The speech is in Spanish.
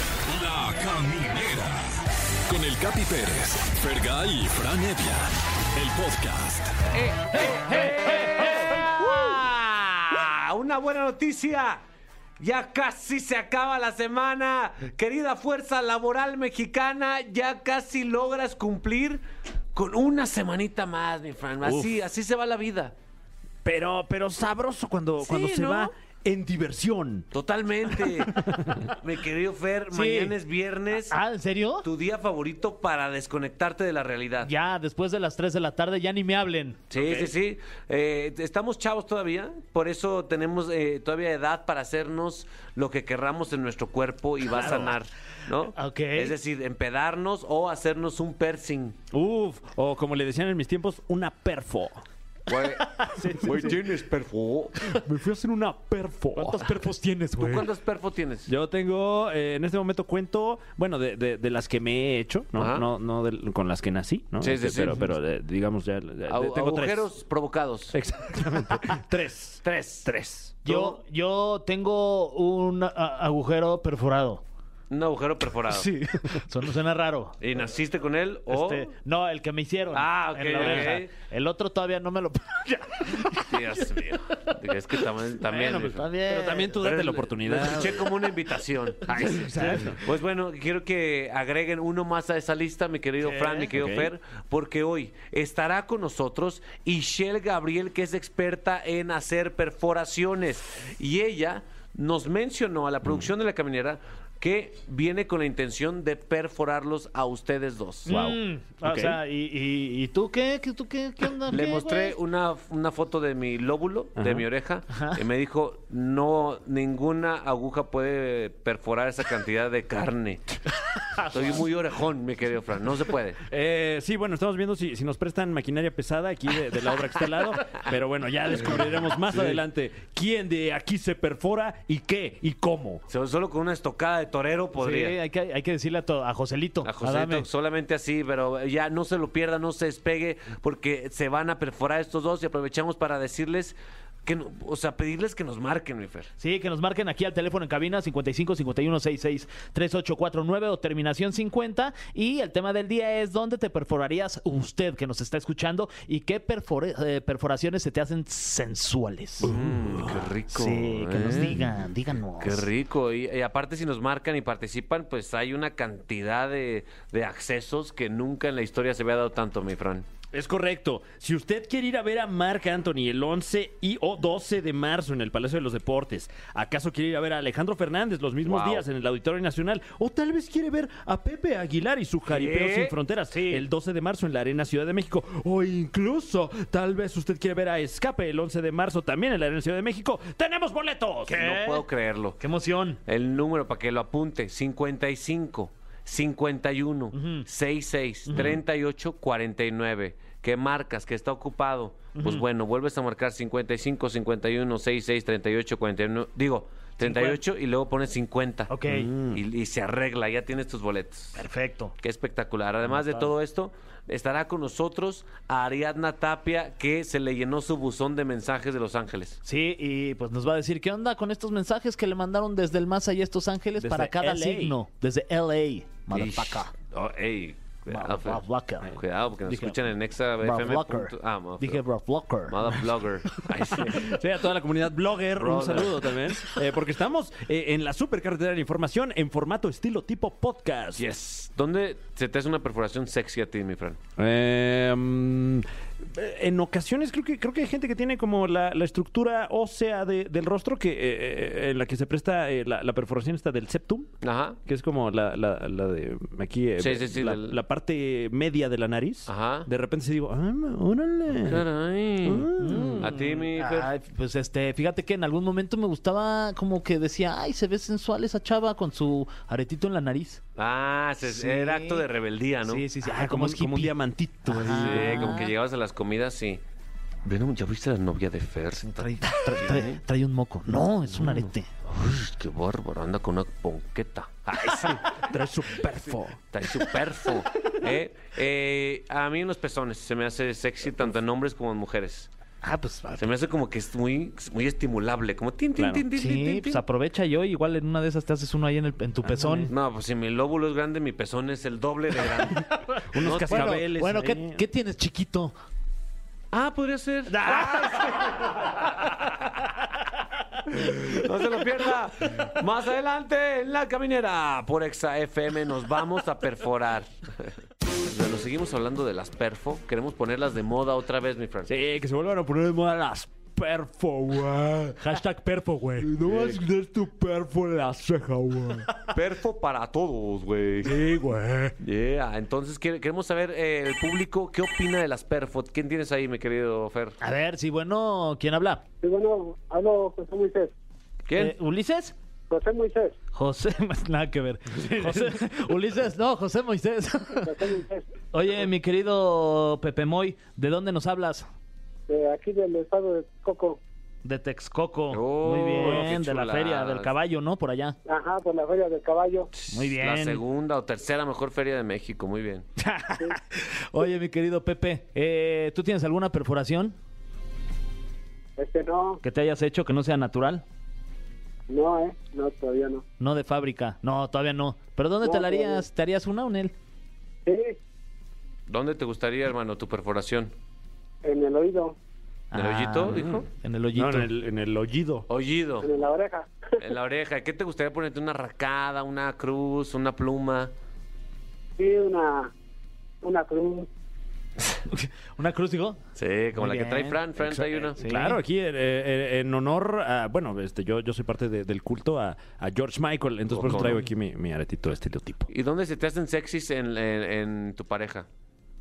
La caminera. Con el Capi Pérez, Fergay y Fran Evia. El podcast. ¡Ah! Una buena noticia. Ya casi se acaba la semana. Querida Fuerza Laboral Mexicana, ya casi logras cumplir con una semanita más, mi Fran. Así, así se va la vida. Pero, pero sabroso cuando, Sí, cuando se ¿no? va en diversión. Totalmente. mi querido Fer, Sí. mañana es viernes. Ah, ¿en serio? Tu día favorito para desconectarte de la realidad. Ya, después de las 3 de la tarde ya ni me hablen. Sí, sí, sí. Eh, estamos chavos todavía, por eso tenemos eh, todavía edad para hacernos lo que querramos en nuestro cuerpo y va a sanar, ¿no? Ok. Es decir, empedarnos o hacernos un piercing. Uf, o como le decían en mis tiempos, una perfo. Güey, güey, tienes perfo. Me fui a hacer una perfo. ¿Cuántos perfos tienes, ¿Tú güey? cuántos perfo tienes? Yo tengo, eh, en este momento cuento, bueno, de, de- de las que me he hecho, Ajá. ¿no? No, no de- con las que nací, ¿no? Sí, sí, Este, sí. pero, pero eh, digamos ya, ya- Au- tengo agujeros provocados. tres. Exactamente. tres. Tres. Tres. Yo, yo tengo un a- agujero perforado. Un agujero perforado. Suena, suena raro. ¿Y naciste con él Ah. o...? Este, no, el que me hicieron. Ah, ok, en la ok. oreja. El otro todavía no me lo. Ya. Dios mío. Digo, Es que también... también Bueno, pues, está bien. Pero también tú Pero date la lo- Lo oportunidad. escuché como una invitación. Pues bueno, quiero que agreguen uno más a esa lista, mi querido Sí, Fran, mi querido ok. Fer, porque hoy estará con nosotros Ishel Gabriel, que es experta en hacer perforaciones. Y ella nos mencionó a la producción de La Caminera que viene con la intención de perforarlos a ustedes dos. Wow. Mm, ah, Ok. O sea, ¿y, y, y tú qué? ¿Qué- ¿Tú qué, qué onda? Le ¿Qué, mostré güey? una, una foto de mi lóbulo, de Ajá. mi oreja, pues. Ajá. y me dijo, no, ninguna aguja puede perforar esa cantidad de carne. Soy muy orejón, mi querido Fran, no se puede. Eh, sí, bueno, estamos viendo si, si nos prestan maquinaria pesada aquí de, de la obra que está al lado. Pero bueno, ya descubriremos más adelante quién de aquí se perfora y qué y cómo. So- Solo con una estocada de torero podría. Sí, hay que, hay que decirle a, to- a Joselito. A Adame. José solamente así, pero ya no se lo pierda, no se despegue, porque se van a perforar estos dos y aprovechamos para decirles que, no- o sea, pedirles que nos marquen, mi Fer. Sí, que nos marquen aquí al teléfono en cabina 55 51 66 3849 o terminación 50. Y el tema del día es dónde te perforarías usted que nos está escuchando y qué perfore- eh, perforaciones se te hacen sensuales. Mm, qué rico. Ah, sí, que nos ¿eh? digan, díganos. Qué rico. Y, y aparte, si nos marcan y participan, pues hay una cantidad de, de accesos que nunca en la historia se había dado tanto, mi Fran. Es correcto. Si usted quiere ir a ver a Marc Anthony el 11 y o 12 de marzo en el Palacio de los Deportes, ¿acaso quiere ir a ver a Alejandro Fernández los mismos Wow. días en el Auditorio Nacional? ¿O tal vez quiere ver a Pepe Aguilar y su Jaripeo ¿Qué? Sin Fronteras el 12 de marzo en la Arena Ciudad de México? O incluso, tal vez usted quiere ver a Escape el 11 de marzo también en la Arena Ciudad de México. ¡Tenemos boletos! No puedo creerlo. Qué emoción. El número para que lo apunte: 55 51 66 38 49. ¿Qué marcas? ¿Qué está ocupado? Pues bueno, vuelves a marcar 55 51 66 38 49. Digo, 38 y luego pones 50. Ok. Y, y se arregla, ya tienes tus boletos. Perfecto. Qué espectacular. Además de todo esto, estará con nosotros a Ariadna Tapia, que se le llenó su buzón de mensajes de Los Ángeles. Sí, y pues nos va a decir qué onda con estos mensajes que le mandaron desde el más allá a estos ángeles Desde para cada LA. signo. Desde LA. Motherfucker. Motherfucker. Oh, ey, cuidado, pues. Fer. Motherfucker. Cuidado, porque nos Dije, escuchan en Nexa FM. Motherfucker. Ah, motherfucker. Dije Motherfucker. Motherblogger. Ay, sí. Sí, a toda la comunidad blogger, un Brother. saludo también. Eh, porque estamos eh, en la supercarretera de la información en formato estilo tipo podcast. Yes. ¿Dónde se te hace una perforación sexy a ti, mi Fran? Eh, mm, en ocasiones creo que creo que hay gente que tiene como la, la estructura ósea de- del rostro que eh, eh, en la que se presta eh, la, la perforación está del septum, Ajá. que es como la, la- la de aquí eh, Sí, sí, sí, la, del- la parte media de la nariz. Ajá. De repente se digo, ah, órale. Caray. Mm. A ti, mi Fer. Ay, pues este, fíjate que en algún momento me gustaba como que decía, ay, se ve sensual esa chava con su aretito en la nariz. Ah, se- Sí. era acto de rebeldía, ¿no? Sí, Ah. sí, sí. Ah, como, un- como un diamantito. ahí. Sí, como que llegabas a las comidas y. Bueno, ya viste la novia de Fer sentada. Trae, trae- trae- trae un moco. No, es un arete. Uy, qué bárbaro, anda con una ponqueta. Ay, sí, Trae su perfo. trae su perfo. ¿eh? Eh, a mí unos pezones se me hace sexy tanto en hombres como en mujeres. Ah, pues. Se me hace como que es muy, muy estimulable, como tin, tin, Claro. tin, tin, tin, Sí, tin, pues tin. aprovecha yo. Igual en una de esas te haces uno ahí en, el- en tu pezón. No, pues si mi lóbulo es grande, mi pezón es el doble de grande. No, Unos Bueno, cascabeles. bueno, ahí. ¿qué, qué tienes, chiquito? ah, podría ser. Ah, No se lo pierda. Más adelante en la caminera por Exa FM nos vamos a perforar. Bueno, seguimos hablando de las perfo. Queremos ponerlas de moda otra vez, mi Fran. Sí, que se vuelvan a poner de moda las perfo, güey. Hashtag perfo, güey. No vas a tener tu perfo en la ceja, güey. Perfo para todos, güey. Sí, güey. Yeah, entonces quere- queremos saber eh, el público qué opina de las perfo. ¿Quién tienes ahí, mi querido Fer? A ver, sí, bueno, ¿quién habla? Sí, bueno, hablo José Moisés. ¿Quién? Eh, ¿Ulises? José Moisés. José, más nada que ver. José, Ulises, no, José Moisés. José Moisés. Oye, mi querido Pepe Moy, ¿de dónde nos hablas? De aquí del estado de Coco. De Texcoco. Oh, Muy bien, qué de la chuladas. feria del caballo, ¿no? Por allá. Ajá, por la Feria del Caballo. Muy bien. La segunda o tercera mejor feria de México, muy bien. Oye, mi querido Pepe, eh, ¿tú tienes alguna perforación Este no, que te hayas hecho que no sea natural? no, ¿eh? No, todavía no. No de fábrica. No, todavía no. ¿Pero dónde No, te la todavía harías? ¿Te harías una o en él? Sí, ¿Dónde te gustaría, hermano, tu perforación? en el oído, ¿En el hoyito, dijo? Ah, En el hoyito. No, en el, en el ollido. Oído, en la oreja. en la oreja. ¿Qué te gustaría ponerte? ¿Una racada, una cruz, una pluma? Sí, una, una cruz. ¿Una cruz, dijo? Sí, como Muy la que trae bien. Fran. Fran trae una. Sí. Claro, aquí eh, eh, en honor a. Bueno, este, yo, yo soy parte de- del culto a, a George Michael, entonces por eso Ojo. traigo aquí mi, mi aretito de estereotipo. ¿Y dónde se te hacen sexys en, en- en tu pareja?